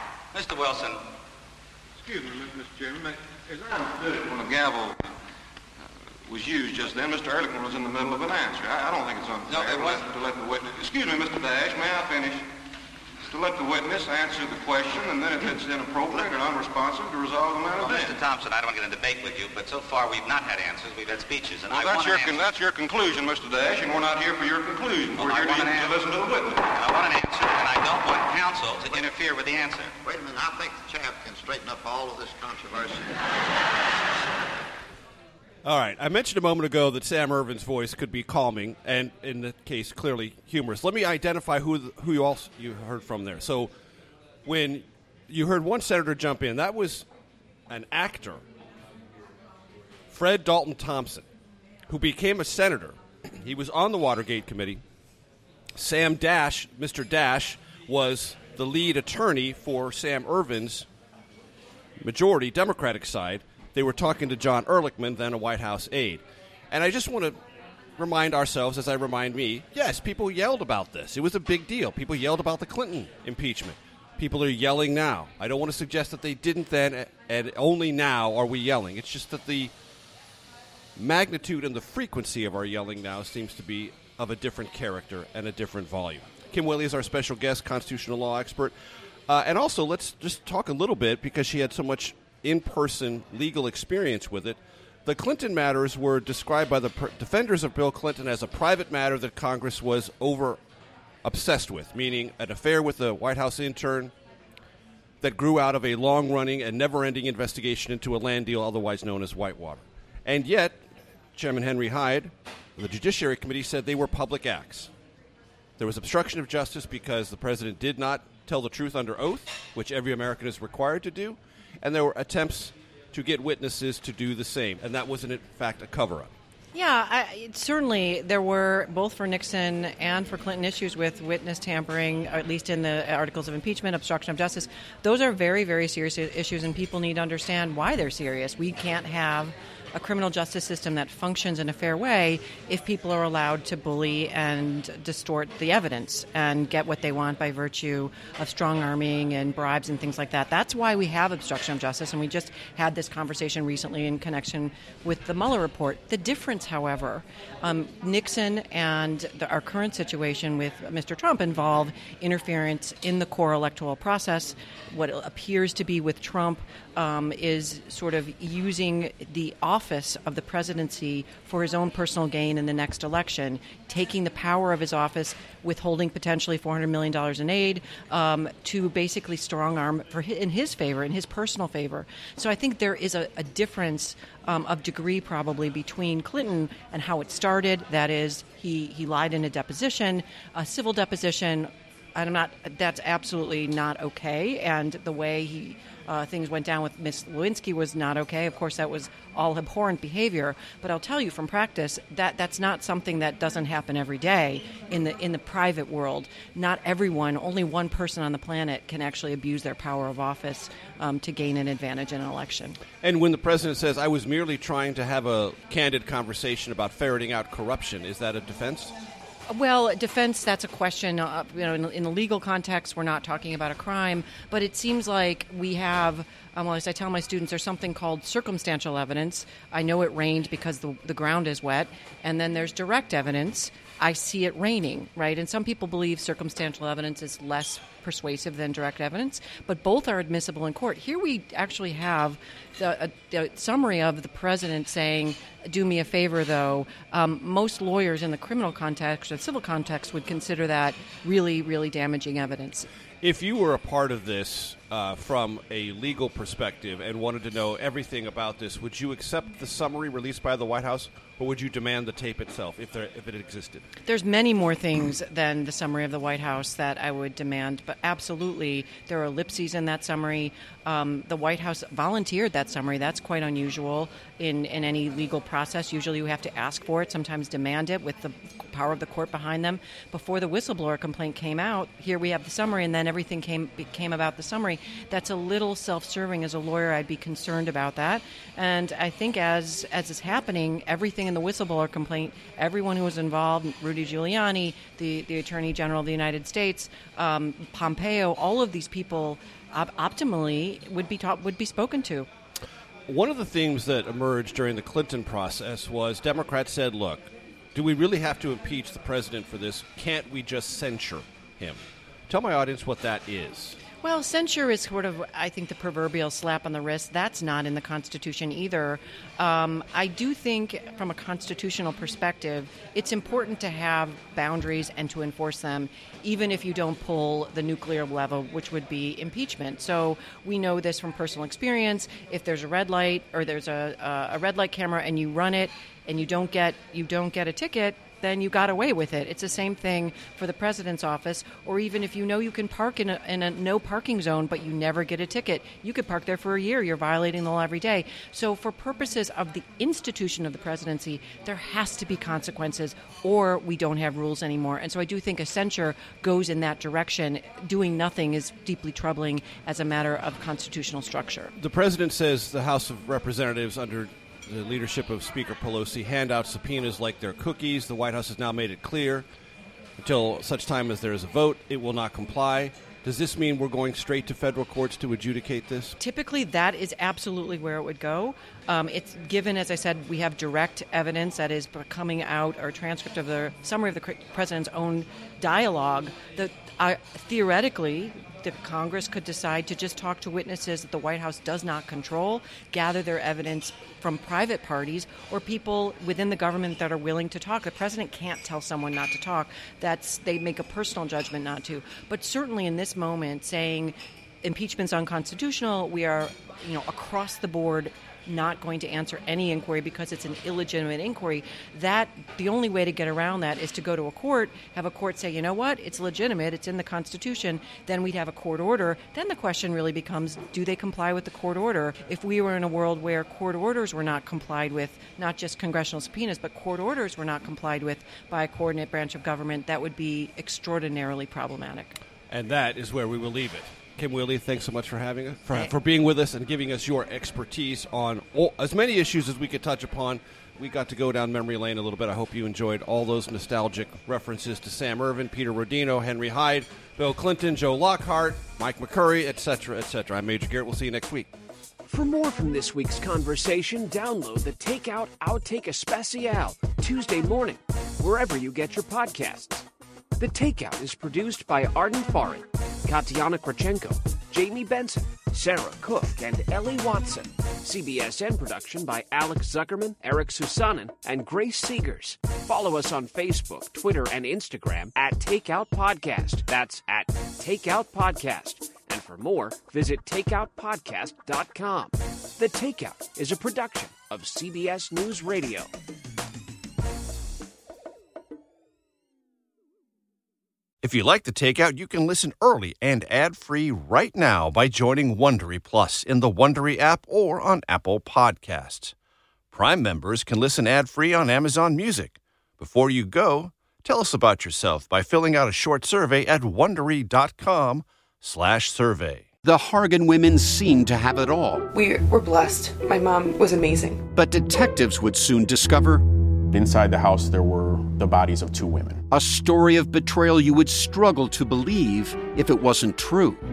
please. Mr. Wilson, Excuse me, Mr. Chairman. may- As I understood it, when the gavel uh, was used just then, Mr. Ehrlichman was in the middle of an answer. I, I don't think it's unfair No, it to, let, to let the witness... Excuse me, Mr. Dash, may I finish? To let the witness answer the question, and then if it's inappropriate or unresponsive, to resolve the matter well, then. Mr. Thompson, I don't want to get in a debate with you, but so far we've not had answers. We've had speeches, and Well, I that's want your, an con- that's your conclusion, Mr. Dash, and we're not here for your conclusion. Well, we're I here to, an to listen to the witness. I want an answer, and I don't want counsel to interfere with the answer. Wait a minute, I think the chap can straighten up all of this controversy. All right. I mentioned a moment ago that Sam Ervin's voice could be calming, and in the case, clearly humorous. Let me identify who the, who you also you heard from there. So, when you heard one senator jump in, that was an actor, Fred Dalton Thompson, who became a senator. He was on the Watergate committee. Sam Dash, Mr. Dash, was the lead attorney for Sam Ervin's majority Democratic side. They were talking to John Ehrlichman, then a White House aide. And I just want to remind ourselves, as I remind me, yes, people yelled about this. It was a big deal. People yelled about the Clinton impeachment. People are yelling now. I don't want to suggest that they didn't then, and only now are we yelling. It's just that the magnitude and the frequency of our yelling now seems to be of a different character and a different volume. Kim Wehle is our special guest, constitutional law expert. Uh, and also, let's just talk a little bit because she had so much in person legal experience with it. The Clinton matters were described by the defenders of Bill Clinton as a private matter that Congress was over obsessed with, meaning an affair with a White House intern that grew out of a long running and never ending investigation into a land deal otherwise known as Whitewater. And yet, Chairman Henry Hyde the Judiciary Committee said they were public acts. There was obstruction of justice because the president did not tell the truth under oath, which every American is required to do, and there were attempts to get witnesses to do the same, and that wasn't, in fact a cover up. Yeah, I, certainly there were both for Nixon and for Clinton issues with witness tampering, at least in the articles of impeachment, obstruction of justice. Those are very, very serious issues, and people need to understand why they're serious. We can't have a criminal justice system that functions in a fair way if people are allowed to bully and distort the evidence and get what they want by virtue of strong arming and bribes and things like that. That's why we have obstruction of justice, and we just had this conversation recently in connection with the Mueller report. The difference, however, um, Nixon and the, our current situation with Mr. Trump involve interference in the core electoral process. What appears to be with Trump um, is sort of using the office of the presidency for his own personal gain in the next election, taking the power of his office, withholding potentially $400 million in aid, um, to basically strong arm for his, in his favor, in his personal favor. So I think there is a, a difference um, of degree probably between Clinton and how it started. That is, he, he lied in a deposition, a civil deposition. I'm not. That's absolutely not okay. And the way he uh, things went down with Miss Lewinsky was not okay. Of course, that was all abhorrent behavior. But I'll tell you from practice that that's not something that doesn't happen every day in the in the private world. Not everyone, only one person on the planet can actually abuse their power of office um, to gain an advantage in an election. And when the president says, "I was merely trying to have a candid conversation about ferreting out corruption," is that a defense? Well, defense, that's a question. Uh, you know, in, in, the legal context, we're not talking about a crime, but it seems like we have, um, well, as I tell my students, there's something called circumstantial evidence. I know it rained because the, the ground is wet. And then there's direct evidence. I see it raining, right? And some people believe circumstantial evidence is less persuasive than direct evidence, but both are admissible in court. Here we actually have the, a, the summary of the president saying, "Do me a favor, though." Um, most lawyers in the criminal context or civil context would consider that really, really damaging evidence. If you were a part of this uh, from a legal perspective and wanted to know everything about this, would you accept the summary released by the White House, or would you demand the tape itself if there if it existed? There's many more things than the summary of the White House that I would demand, but absolutely there are ellipses in that summary. Um, the White House volunteered that summary. That's quite unusual in, in any legal process. Usually you have to ask for it, sometimes demand it with the power of the court behind them. Before the whistleblower complaint came out, here we have the summary, and then everything came came about the summary. That's a little self-serving. As a lawyer, I'd be concerned about that. And I think as as is happening, everything in the whistleblower complaint, everyone who was involved, Rudy Giuliani, the the Attorney General of the United States, um, Pompeo, all of these people op- optimally would be taught, would be spoken to. One of the themes that emerged during the Clinton process was Democrats said, "Look, do we really have to impeach the president for this? Can't we just censure him?" Tell my audience what that is. Well, censure is sort of, I think, the proverbial slap on the wrist. That's not in the Constitution either. Um, I do think, from a constitutional perspective, it's important to have boundaries and to enforce them, even if you don't pull the nuclear level, which would be impeachment. So we know this from personal experience. If there's a red light or there's a, a red light camera and you run it and you don't get you don't get a ticket, then you got away with it. It's the same thing for the president's office, or even if you know you can park in a, in a no parking zone, but you never get a ticket, you could park there for a year. You're violating the law every day. So, for purposes of the institution of the presidency, there has to be consequences, or we don't have rules anymore. And so, I do think a censure goes in that direction. Doing nothing is deeply troubling as a matter of constitutional structure. The president says the House of Representatives under the leadership of Speaker Pelosi hand out subpoenas like they're cookies. The White House has now made it clear until such time as there is a vote, it will not comply. Does this mean we're going straight to federal courts to adjudicate this? Typically, that is absolutely where it would go. Um, it's given, as I said, we have direct evidence that is coming out or transcript of the summary of the president's own dialogue. That uh, theoretically, the Congress could decide to just talk to witnesses that the White House does not control, gather their evidence from private parties or people within the government that are willing to talk. The president can't tell someone not to talk. That's they make a personal judgment not to. But certainly in this moment, saying impeachment's unconstitutional, we are, you know, across the board not going to answer any inquiry because it's an illegitimate inquiry. That the only way to get around that is to go to a court, have a court say, you know what, it's legitimate, it's in the Constitution. Then we'd have a court order. Then the question really becomes, do they comply with the court order? If we were in a world where court orders were not complied with, not just congressional subpoenas, but court orders were not complied with by a coordinate branch of government, that would be extraordinarily problematic. And that is where we will leave it. Kim Wehle, thanks so much for having us, for, for being with us and giving us your expertise on all, as many issues as we could touch upon. We got to go down memory lane a little bit. I hope you enjoyed all those nostalgic references to Sam Ervin, Peter Rodino, Henry Hyde, Bill Clinton, Joe Lockhart, Mike McCurry, etc., etc. I'm Major Garrett. We'll see you next week. For more from this week's conversation, download the Takeout Outtake Especial Tuesday morning, wherever you get your podcasts. The Takeout is produced by Arden Farhi, Katiana Krawchenko, Jamie Benson, Sarah Cook, and Ellie Watson. CBSN production by Alex Zuckerman, Eric Susanen, and Grace Segers. Follow us on Facebook, Twitter, and Instagram at Takeout Podcast. That's at Takeout Podcast. And for more, visit takeoutpodcast.com. The Takeout is a production of CBS News Radio. If you like the takeout, you can listen early and ad-free right now by joining Wondery Plus in the Wondery app or on Apple Podcasts. Prime members can listen ad-free on Amazon Music. Before you go, tell us about yourself by filling out a short survey at wondery.com/survey. The Hargan women seemed to have it all. We were blessed. My mom was amazing. But detectives would soon discover Inside the house, there were the bodies of two women. A story of betrayal you would struggle to believe if it wasn't true.